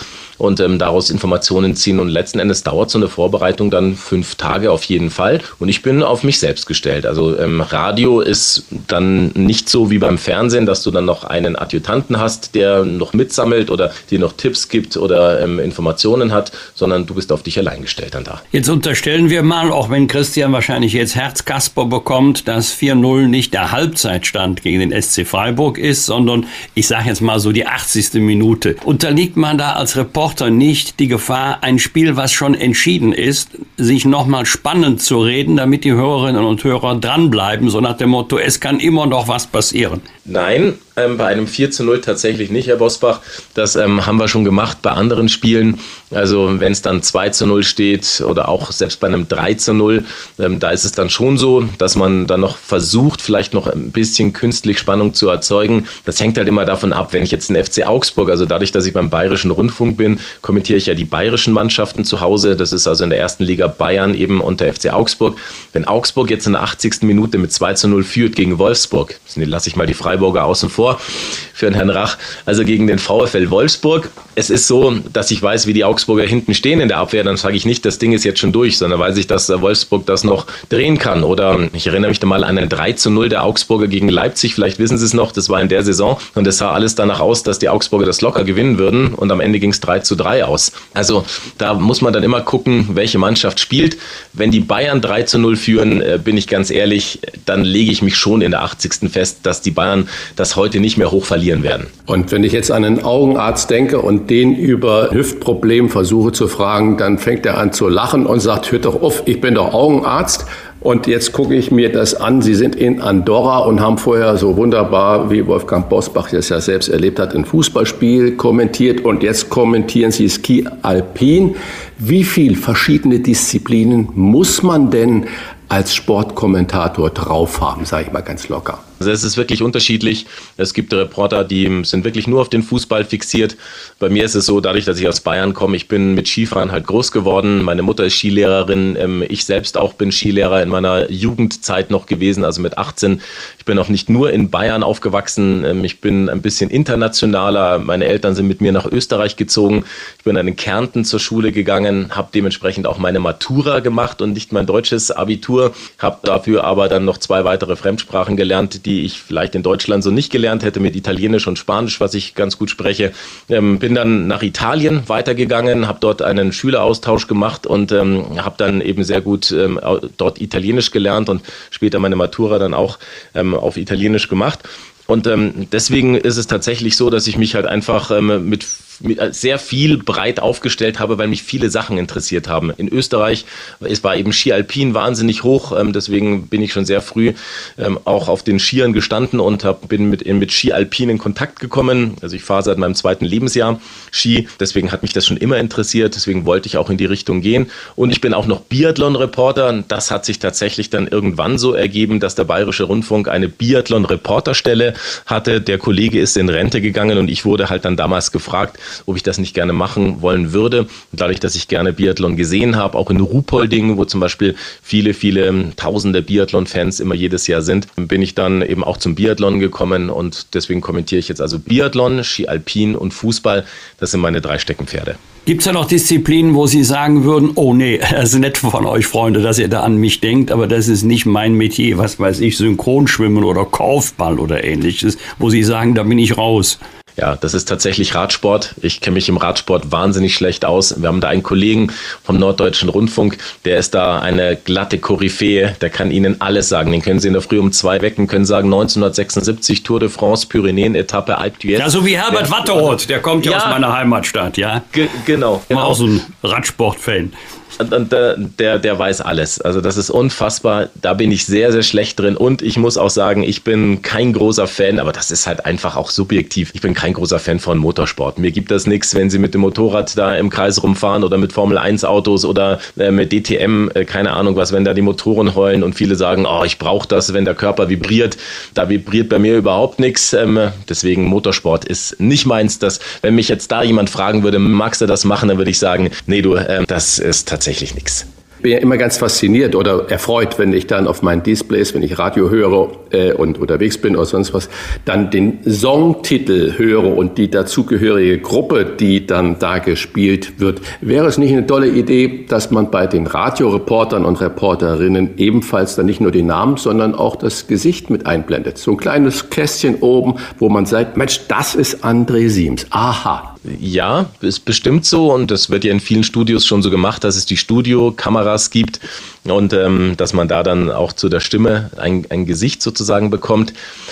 und ähm, daraus Informationen ziehen. Und letzten Endes dauert so eine Vorbereitung dann fünf Tage auf jeden Fall. Und ich bin auf mich selbst gestellt. Also ähm, Radio ist dann nicht so wie beim Fernsehen, dass du dann noch einen Adjutanten hast, der noch mitsammelt oder dir noch Tipps gibt oder ähm, Informationen hat, sondern du bist auf dich allein gestellt dann da. Jetzt unterstellen wir mal, auch wenn Christian wahrscheinlich jetzt Herzkasper bekommt, dass 4-0 nicht der Halbzeitstand gegen den SC Freiburg ist, sondern ich sage jetzt mal so die 80. Minute. Unterliegt man da als Reporter Reporter nicht die Gefahr, ein Spiel, was schon entschieden ist, sich nochmal spannend zu reden, damit die Hörerinnen und Hörer dranbleiben, so nach dem Motto, es kann immer noch was passieren? Nein, ähm, bei einem 4 zu 0 tatsächlich nicht, Herr Bosbach. Das ähm, haben wir schon gemacht bei anderen Spielen. Also wenn es dann 2 zu 0 steht oder auch selbst bei einem 3 zu 0, ähm, da ist es dann schon so, dass man dann noch versucht, vielleicht noch ein bisschen künstlich Spannung zu erzeugen. Das hängt halt immer davon ab, wenn ich jetzt den FC Augsburg, also dadurch, dass ich beim Bayerischen Rundfunk bin, kommentiere ich ja die bayerischen Mannschaften zu Hause. Das ist also in der ersten Liga Bayern eben und der FC Augsburg. Wenn Augsburg jetzt in der 80. Minute mit 2 zu 0 führt gegen Wolfsburg, lasse ich mal die Freiburger außen vor für den Herrn Rach. Also gegen den VfL Wolfsburg. Es ist so, dass ich weiß, wie die Augsburger hinten stehen in der Abwehr. Dann sage ich nicht, das Ding ist jetzt schon durch, sondern weiß ich, dass Wolfsburg das noch drehen kann. Oder ich erinnere mich da mal an ein 3 zu 0 der Augsburger gegen Leipzig. Vielleicht wissen Sie es noch, das war in der Saison. Und es sah alles danach aus, dass die Augsburger das locker gewinnen würden. Und am Ende ging es 3 zu 3 aus. Also da muss man dann immer gucken, welche Mannschaft spielt. Wenn die Bayern 3 zu 0 führen, äh, bin ich ganz ehrlich, dann lege ich mich schon in der 80. fest, dass die Bayern das heute nicht mehr hoch verlieren werden. Und wenn ich jetzt an einen Augenarzt denke und den über Hüftproblem versuche zu fragen, dann fängt er an zu lachen und sagt, hört doch auf, ich bin doch Augenarzt. Und jetzt gucke ich mir das an. Sie sind in Andorra und haben vorher so wunderbar, wie Wolfgang Bosbach das ja selbst erlebt hat, ein Fußballspiel kommentiert und jetzt kommentieren Sie Ski Alpin. Wie viel verschiedene Disziplinen muss man denn als Sportkommentator drauf haben, sage ich mal ganz locker? Also es ist wirklich unterschiedlich. Es gibt Reporter, die sind wirklich nur auf den Fußball fixiert. Bei mir ist es so, dadurch, dass ich aus Bayern komme, ich bin mit Skifahren halt groß geworden. Meine Mutter ist Skilehrerin. Ähm, ich selbst auch bin Skilehrer in meiner Jugendzeit noch gewesen, also mit 18. Ich bin auch nicht nur in Bayern aufgewachsen. Ähm, ich bin ein bisschen internationaler. Meine Eltern sind mit mir nach Österreich gezogen. Ich bin in Kärnten zur Schule gegangen, habe dementsprechend auch meine Matura gemacht und nicht mein deutsches Abitur. Habe dafür aber dann noch zwei weitere Fremdsprachen gelernt, die ich vielleicht in Deutschland so nicht gelernt hätte, mit Italienisch und Spanisch, was ich ganz gut spreche. Ähm, bin dann nach Italien weitergegangen, habe dort einen Schüleraustausch gemacht und ähm, habe dann eben sehr gut ähm, dort Italienisch gelernt und später meine Matura dann auch ähm, auf Italienisch gemacht. Und ähm, deswegen ist es tatsächlich so, dass ich mich halt einfach ähm, mit äh, sehr viel breit aufgestellt habe, weil mich viele Sachen interessiert haben. In Österreich es war eben Ski Alpin wahnsinnig hoch, ähm, deswegen bin ich schon sehr früh ähm, auch auf den Skiern gestanden und hab, bin mit, mit Ski Alpin in Kontakt gekommen. Also ich fahre seit meinem zweiten Lebensjahr Ski, deswegen hat mich das schon immer interessiert, deswegen wollte ich auch in die Richtung gehen. Und ich bin auch noch Biathlon-Reporter. Das hat sich tatsächlich dann irgendwann so ergeben, dass der Bayerische Rundfunk eine Biathlon-Reporterstelle hatte. Der Kollege ist in Rente gegangen und ich wurde halt dann damals gefragt, ob ich das nicht gerne machen wollen würde. Und dadurch, dass ich gerne Biathlon gesehen habe, auch in Ruhpolding, wo zum Beispiel viele, viele ähm, tausende Biathlon-Fans immer jedes Jahr sind, bin ich dann eben auch zum Biathlon gekommen und deswegen kommentiere ich jetzt also Biathlon, Ski Alpin und Fußball. Das sind meine drei Steckenpferde. Gibt es ja noch Disziplinen, wo Sie sagen würden, oh nee, das ist nett von euch, Freunde, dass ihr da an mich denkt, aber das ist nicht mein Metier, was weiß ich, Synchronschwimmen oder Kaufball oder ähnliches, wo Sie sagen, da bin ich raus. Ja, das ist tatsächlich Radsport. Ich kenne mich im Radsport wahnsinnig schlecht aus. Wir haben da einen Kollegen vom Norddeutschen Rundfunk, der ist da eine glatte Koryphäe, der kann Ihnen alles sagen. Den können Sie in der Früh um zwei wecken, können sagen 1976 Tour de France, Pyrenäen-Etappe, Alpe d'Huez. Ja, so wie Herbert Watteroth, der kommt ja, ja aus meiner Heimatstadt, ja. genau. genau. Auch so ein Radsport-Fan. Und der, der weiß alles. Also das ist unfassbar. Da bin ich sehr, sehr schlecht drin. Und ich muss auch sagen, ich bin kein großer Fan, aber das ist halt einfach auch subjektiv. Ich bin kein großer Fan von Motorsport. Mir gibt das nichts, wenn sie mit dem Motorrad da im Kreis rumfahren oder mit Formel 1 Autos oder äh, mit DTM, äh, keine Ahnung was, wenn da die Motoren heulen und viele sagen, oh, ich brauche das, wenn der Körper vibriert. Da vibriert bei mir überhaupt nichts. Ähm, deswegen Motorsport ist nicht meins. Das, wenn mich jetzt da jemand fragen würde, magst du das machen, dann würde ich sagen, nee, du, äh, das ist tatsächlich tatsächlich nichts. Ich bin ja immer ganz fasziniert oder erfreut, wenn ich dann auf meinen Displays, wenn ich Radio höre äh, und unterwegs bin oder sonst was, dann den Songtitel höre und die dazugehörige Gruppe, die dann da gespielt wird. Wäre es nicht eine tolle Idee, dass man bei den Radioreportern und Reporterinnen ebenfalls dann nicht nur den Namen, sondern auch das Gesicht mit einblendet? So ein kleines Kästchen oben, wo man sagt, Mensch, das ist André Siems. Aha, ja, ist bestimmt so und das wird ja in vielen Studios schon so gemacht, dass es die Studiokameras gibt und ähm, dass man da dann auch zu der Stimme ein, ein Gesicht sozusagen bekommt.